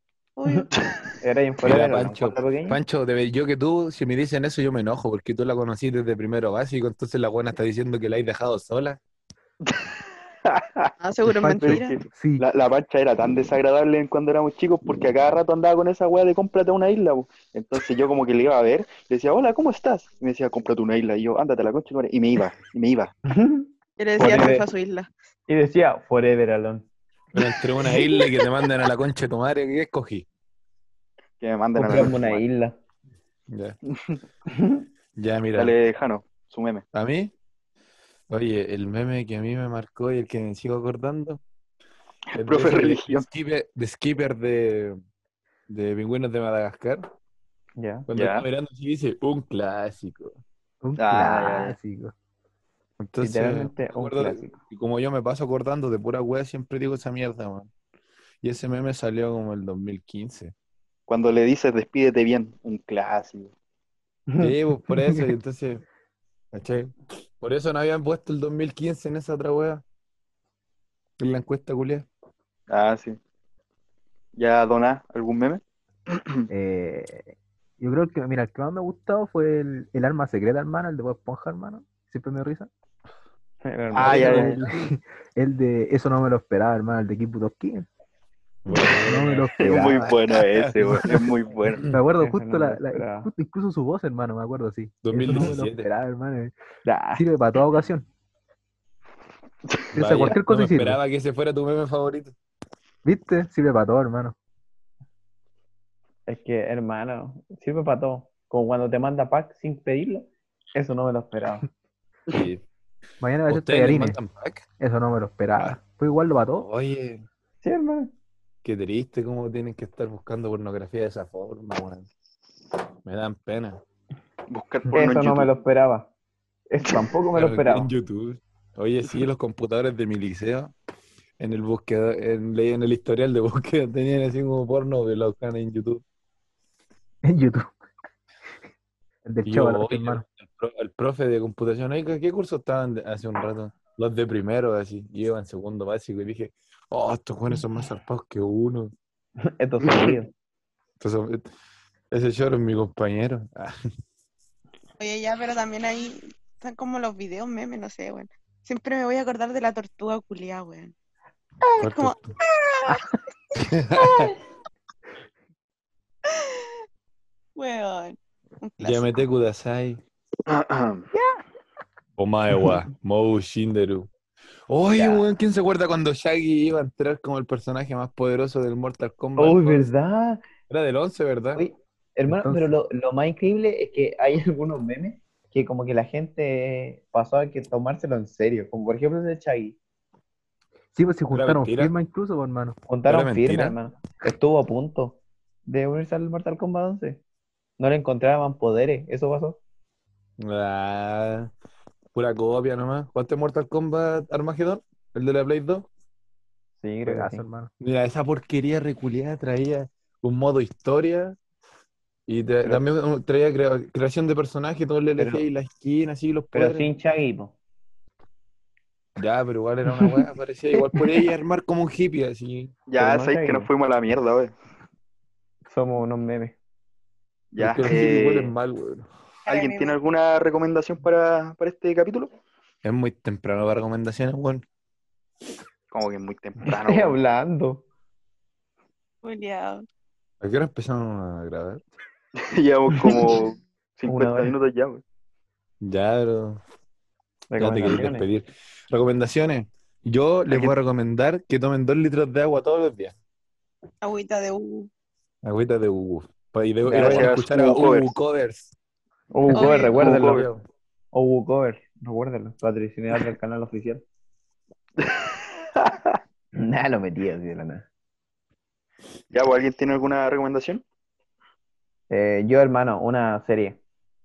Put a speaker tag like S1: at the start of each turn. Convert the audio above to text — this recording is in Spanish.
S1: obvio.
S2: Era bien fuera
S3: Mira,
S2: de la
S3: Pancho,
S2: puerta pequeña.
S3: Pancho, de- yo que tú, si me dicen eso, yo me enojo, porque tú la conocí desde primero básico, entonces la buena está diciendo que la has dejado sola.
S1: Ah, seguro es
S4: Pero es
S1: mentira.
S4: que
S5: Sí,
S4: la, la pancha era tan desagradable en cuando éramos chicos porque a cada rato andaba con esa weá de cómprate una isla. po". Entonces yo como que le iba a ver, le decía, hola, ¿cómo estás? Y me decía, cómprate una isla. Y yo, ándate a la concha, de tu madre". y me iba, y me iba.
S1: Yo le decía
S2: Ponele.
S1: que a su isla.
S2: Y decía, forever alone.
S3: Pero entre una isla y que te mandan a la concha de tu madre, ¿qué escogí?
S4: Que me mandan a la
S2: Compramos
S4: concha. de tu
S2: una
S4: madre.
S2: isla.
S3: Ya, ya mira.
S4: Dale, Jano, su meme.
S3: ¿A mí? Oye, el meme que a mí me marcó y el que me sigo acordando. es de
S4: Profe
S3: ese de-
S4: religión.
S3: De skipper de, skipper de, de Pingüinos de Madagascar.
S2: Ya.
S3: Cuando
S4: Ya.
S3: está mirando así dice, un clásico.
S5: un
S4: Ah,
S5: clásico.
S3: Entonces,
S2: Literalmente
S3: me
S2: un
S3: acuerdo de-
S2: clásico.
S3: y como yo me paso acordando de pura wea, siempre digo esa mierda, man. Y ese meme salió como el 2015.
S4: Cuando le dices, despídete bien, un clásico.
S3: Sí, pues, por eso, y entonces, ¿cachai? Por eso no habían puesto el 2015 en esa otra wea. En la encuesta culia.
S4: Ah, sí. ¿Ya doná algún meme?
S5: Eh, yo creo que, mira, el que más me ha gustado fue el, el arma secreta, hermano, el de Bob Esponja, hermano. Siempre me dio risa.
S4: Ah, ya, ya,
S5: el, el de eso no me lo esperaba, hermano, el de Kiputoski. No me lo
S4: Es
S5: esperaba.
S4: muy bueno ese, güey, es muy bueno.
S5: Me acuerdo
S2: Ese
S5: justo
S2: no me
S5: la-
S2: lo
S5: la-
S2: esperaba.
S5: justo incluso su voz, hermano, me acuerdo así. 2017.
S3: 2017.
S5: hermano.
S2: Ah,
S5: Sirve para toda ocasión. Piensa
S3: Vaya,
S5: cualquier cosa
S3: no
S5: y
S3: me
S5: sirve.
S3: esperaba que ese fuera tu meme favorito.
S5: ¿Viste? Sirve para todo, hermano.
S2: es que, hermano, sirve para todo. Como cuando te manda pack sin pedirlo, eso no me lo esperaba.
S3: Sí.
S5: Mañana va a ser
S3: ¿Ustedes les Ah. Oh.
S5: tallarines.
S3: mandan pack?
S5: Eso no me lo esperaba. Fue igual lo para todo.
S3: Oye,
S2: Sí, hermano.
S3: qué triste cómo tienen que estar buscando pornografía de esa forma, weón. Me dan pena.
S4: Buscar porno en
S2: Eso no
S4: YouTube.
S2: me lo esperaba. Eso tampoco me lo
S3: Claro,
S2: esperaba.
S3: En YouTube. Oye, sí, los computadores de mi liceo, en el búsqueda, en, leí en el historial de búsqueda, tenían así como porno que lo buscan en YouTube.
S5: En YouTube. El del
S3: Y yo,
S5: chavo, el otro
S3: oye,
S5: hermano.
S3: el, pro- el profe de computación, oiga, ¿qué curso estaban de- hace un rato? Los de primero, así. Yo iba en segundo básico y dije, oh, estos jóvenes son más zarpados que uno.
S2: Esto es jodido.
S3: Entonces, ese choro es mi compañero. Ah,
S1: Oye, ya, pero también ahí están como los videos memes, no sé, weón. Siempre me voy a acordar de la tortuga culiá, weón.
S3: corto.
S1: como- Weón. Un clásico.
S3: Yamete kudasai. Omae wa Mou Shinderu. Oye,
S2: Ya.
S3: weón, ¿quién se acuerda cuando Shaggy iba a entrar como el personaje más poderoso del Mortal Kombat?
S2: Uy, ¿verdad?
S3: Era del 11, ¿verdad?
S2: Uy, Hermano,
S5: Entonces-
S2: pero lo, lo más increíble es que hay algunos memes que como que la gente pasó a que tomárselo en serio. Como por ejemplo el de Chagui.
S5: Sí, pues se juntaron
S3: mentira.
S5: firma incluso, pues, hermano.
S2: Juntaron
S3: ¿Era
S2: firma,
S3: mentira?
S2: hermano. Estuvo a punto de unirse al Mortal Kombat 11. No le encontraban poderes. Eso pasó.
S3: Ah, pura copia nomás. ¿Cuánto es Mortal Kombat Armageddon? ¿El de la Play 2?
S2: Sí, creo que
S5: Juegazo,
S2: sí.
S5: hermano.
S3: Mira, esa porquería reculeada traía un modo historia y tra-
S2: Pero-
S3: también uh, traía crea- creación de personaje, todo el LG
S2: Pero-
S3: y la skin, así los
S2: Pero
S3: poderes.
S2: sin Chagui, po.
S3: Ya, pero igual era una weá, parecía igual por ella armar como un hippie así.
S4: Ya
S2: Pero no
S4: sabéis que
S2: caigo.
S4: nos fuimos a la mierda, güey.
S2: Somos unos memes.
S4: Ya,
S3: Porque los hippies
S4: eh,
S3: huelen mal, weón.
S4: ¿Alguien tiene alguna recomendación para, para este capítulo?
S3: Es muy temprano para recomendaciones, weón.
S4: Como que es muy temprano.
S2: Estoy
S4: güey.
S2: hablando.
S1: Culiao.
S3: ¿A qué hora empezamos a grabar?
S4: Llevamos como 50
S2: hora.
S4: minutos ya, güey.
S3: Ya, pero ya te quería
S2: Recomendaciones.
S3: despedir. Recomendaciones. Yo les voy a recomendar que tomen dos litros de agua todos los días.
S1: Agüita de U.
S3: Agüita de Ubu. Y, de, y
S2: Gracias,
S3: vayan a escuchar a Ubu
S4: Ubu Covers.
S3: Covers.
S2: O WooCover,
S1: Oye.
S2: recuérdenlo.
S4: WooCover.
S2: O WooCover, recuérdenlo. Patrocinador del canal oficial. Nada, lo metí así de la nada.
S4: Ya, güey, ¿alguien tiene alguna recomendación?
S2: Eh, yo, hermano, una serie